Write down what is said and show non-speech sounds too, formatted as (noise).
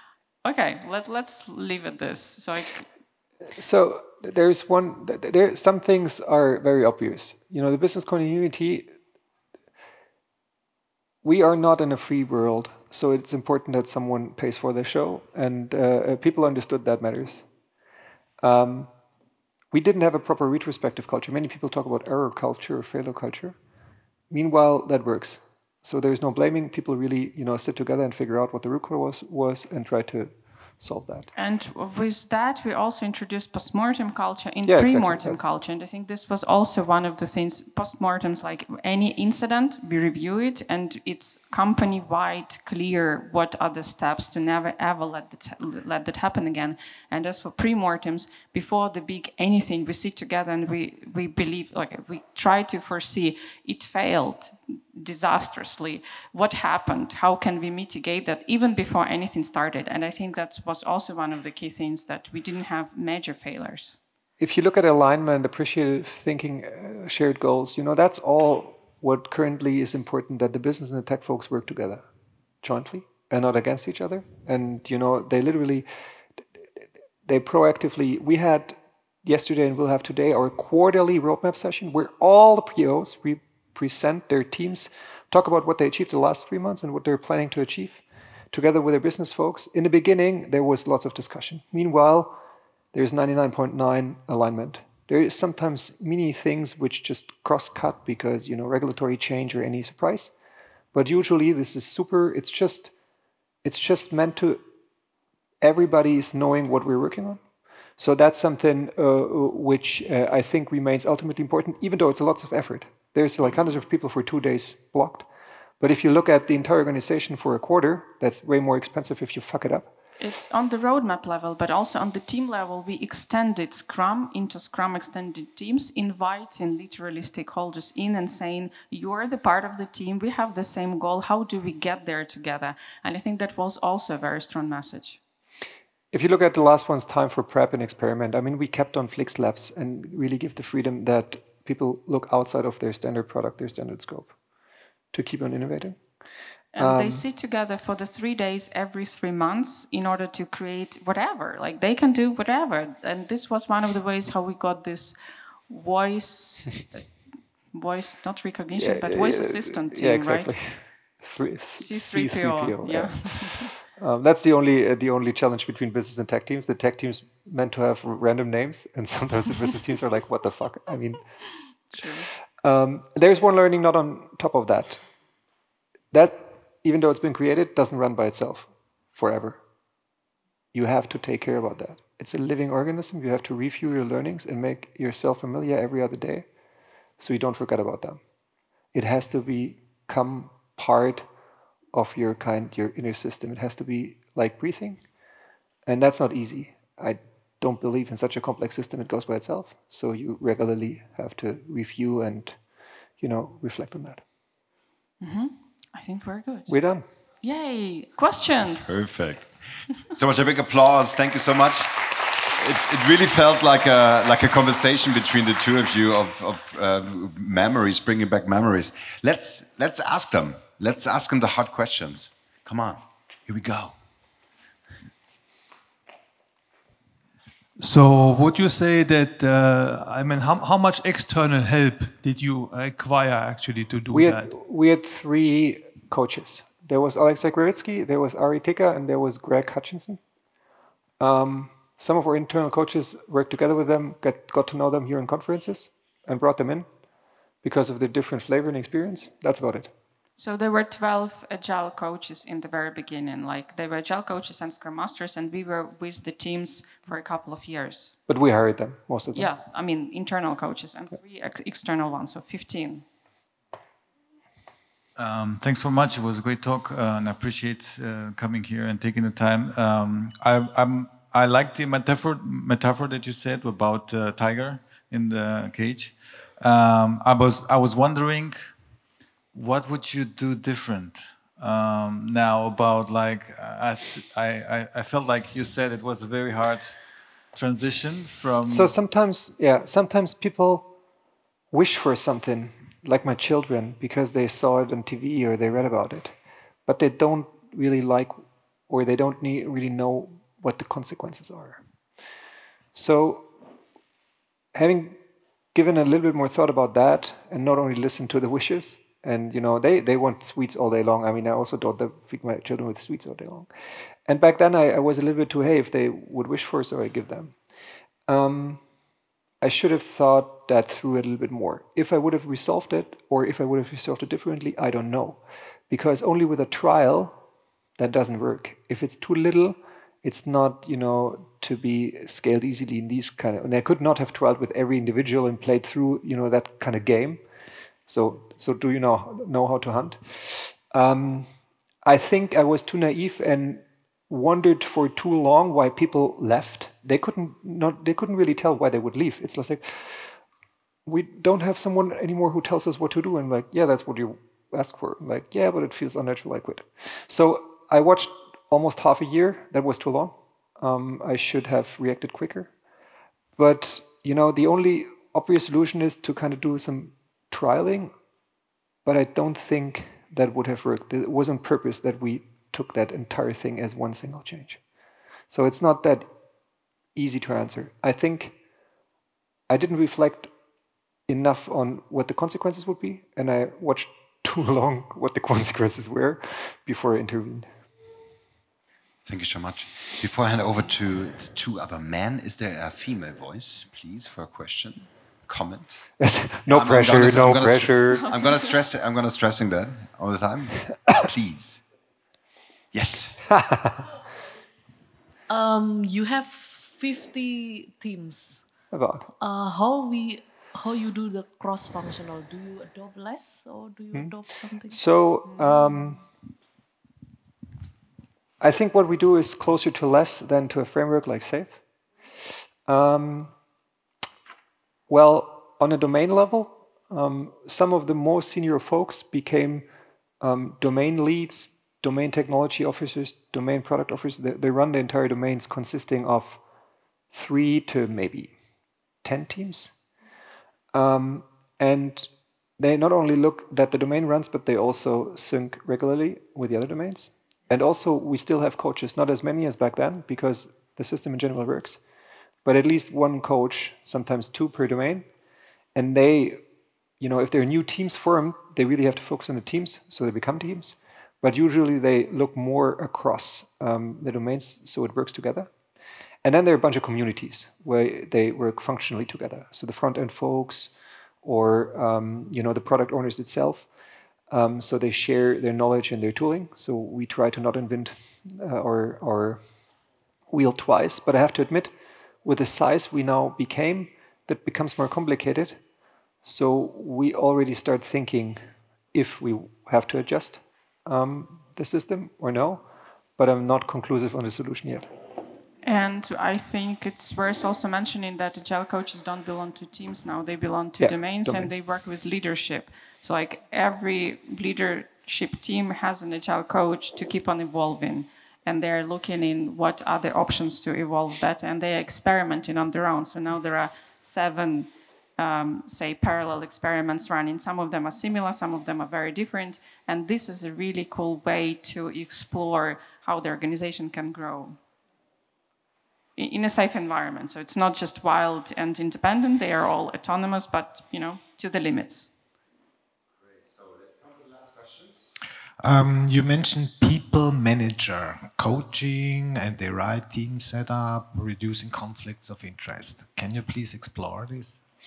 (laughs) okay, let, let's leave it this. So I. So there's one. There some things are very obvious. You know, the business community. We are not in a free world, so it's important that someone pays for the show, and uh, people understood that matters. Um, we didn't have a proper retrospective culture. Many people talk about error culture or failure culture. Meanwhile, that works. So there's no blaming. People really, you know, sit together and figure out what the root cause was, was and try to solve that. And with that, we also introduced postmortem culture in yeah, pre-mortem exactly. culture. And I think this was also one of the things, postmortems, like any incident, we review it and it's company-wide clear what are the steps to never ever let that, let that happen again. And as for pre-mortems, before the big anything, we sit together and we, we believe, like we try to foresee it failed disastrously. What happened? How can we mitigate that even before anything started? And I think that was also one of the key things that we didn't have major failures. If you look at alignment, appreciative thinking, uh, shared goals, you know, that's all what currently is important that the business and the tech folks work together jointly and not against each other. And, you know, they literally, they proactively, we had yesterday and we'll have today our quarterly roadmap session where all the POs, we present their teams, talk about what they achieved the last three months and what they're planning to achieve together with their business folks. In the beginning, there was lots of discussion. Meanwhile, there's 99.9 alignment. There is sometimes many things which just cross-cut because, you know, regulatory change or any surprise. But usually this is super, it's just, it's just meant to, everybody is knowing what we're working on. So that's something uh, which uh, I think remains ultimately important, even though it's a lots of effort. There's like hundreds of people for two days blocked. But if you look at the entire organization for a quarter, that's way more expensive if you fuck it up. It's on the roadmap level, but also on the team level, we extended Scrum into Scrum extended teams, inviting literally stakeholders in and saying, You're the part of the team, we have the same goal, how do we get there together? And I think that was also a very strong message. If you look at the last one's time for prep and experiment, I mean, we kept on FlixLabs and really give the freedom that people look outside of their standard product, their standard scope, to keep on innovating. And um, they sit together for the three days every three months in order to create whatever. Like they can do whatever. And this was one of the ways how we got this voice, (laughs) voice not recognition, yeah, but voice yeah, assistant team, yeah, exactly. right? C3PO. C3PO yeah. (laughs) Um, that's the only uh, the only challenge between business and tech teams. The tech teams meant to have random names, and (laughs) sometimes the business teams are like, "What the fuck?" I mean, um, there's one learning not on top of that. That even though it's been created, doesn't run by itself forever. You have to take care about that. it's a living organism. You have to review your learnings and make yourself familiar every other day so you don't forget about them. It has to become part of your kind, your inner system. It has to be like breathing. And that's not easy. I don't believe in such a complex system, it goes by itself. So you regularly have to review and, you know, reflect on that. Mm-hmm. I think we're good. We're done. Yay! Questions? Perfect. so much a big applause. Thank you so much. It, it really felt like a like a conversation between the two of you of, of uh, memories, bringing back memories. Let's let's ask them. Let's ask them the hard questions. Come on, here we go. So would you say that, uh, I mean, how, how much external help did you acquire actually to do we that? Had, we had three coaches. There was Alex Krivitsky, there was Ari Tikka, and there was Greg Hutchings. Um, some of our internal coaches worked together with them, got, got to know them here in conferences, and brought them in because of their different flavor and experience. That's about it. So there were 12 agile coaches in the very beginning. Like they were agile coaches and scrum masters, and we were with the teams for a couple of years. But we hired them, most of them. Yeah, I mean internal coaches and three ex external ones, so 15. Um, thanks so much. It was a great talk, uh, and I appreciate uh, coming here and taking the time. Um, I, I'm, I like the metaphor metaphor that you said about uh, tiger in the cage. Um, I was I was wondering what would you do different um, now about like I, I I felt like you said it was a very hard transition from so sometimes yeah sometimes people wish for something like my children because they saw it on TV or they read about it but they don't really like or they don't need, really know what the consequences are. So having given a little bit more thought about that and not only listen to the wishes and you know they they want sweets all day long. I mean, I also don't feed my children with sweets all day long. And back then, I, I was a little bit too hey if they would wish for, so I give them. Um, I should have thought that through a little bit more. If I would have resolved it, or if I would have resolved it differently, I don't know, because only with a trial that doesn't work. If it's too little, it's not you know to be scaled easily in these kind of. And I could not have trialed with every individual and played through you know that kind of game. So so do you know know how to hunt? Um, I think I was too naive and wondered for too long why people left. They couldn't not they couldn't really tell why they would leave. It's like we don't have someone anymore who tells us what to do. And like, yeah, that's what you ask for. I'm like, yeah, but it feels unnatural. I quit. So I watched almost half a year. That was too long. Um, I should have reacted quicker. But you know, the only obvious solution is to kind of do some trialing but I don't think that would have worked. It was on purpose that we took that entire thing as one single change. So it's not that easy to answer. I think I didn't reflect enough on what the consequences would be, and I watched (laughs) too long what the consequences were before I intervened. Thank you so much. Before I hand over to the two other men, is there a female voice, please, for a question? Comment. no I'm, pressure, I'm no I'm pressure. I'm gonna stress. I'm gonna stressing that all the time. Please. Yes. (laughs) um, you have fifty teams. About. Uh, how we how you do the cross functional? Do you adopt LeSS or do you hmm? adopt something? So. Um, I think what we do is closer to LeSS than to a framework like SAFe. Um, well, on a domain level, um, some of the more senior folks became um, domain leads, domain technology officers, domain product officers. They, they, run the entire domains consisting of three to maybe 10 teams. Um, and they not only look that the domain runs, but they also sync regularly with the other domains. And also, we still have coaches, not as many as back then, because the system in general works but at least one coach, sometimes two per domain. And they, you know, if there are new teams formed, they really have to focus on the teams, so they become teams. But usually they look more across um, the domains, so it works together. And then there are a bunch of communities where they work functionally together. So the front end folks, or um, you know, the product owners itself. Um, so they share their knowledge and their tooling. So we try to not invent uh, or or wheel twice. But I have to admit, with the size we now became, that becomes more complicated. So we already start thinking if we have to adjust um, the system or no, but I'm not conclusive on the solution yet. And I think it's worth also mentioning that agile coaches don't belong to teams now; they belong to Yeah, domains, and they work with leadership. So, like every leadership team has an agile coach to keep on evolving, and they're looking in what are the options to evolve that, and they're experimenting on their own. So now there are seven, um, say, parallel experiments running. Some of them are similar, some of them are very different, and this is a really cool way to explore how the organization can grow in a safe environment. So it's not just wild and independent; they are all autonomous, but you know, to the limits. Um, you mentioned people manager, coaching and the right team setup, reducing conflicts of interest. Can you please explore this?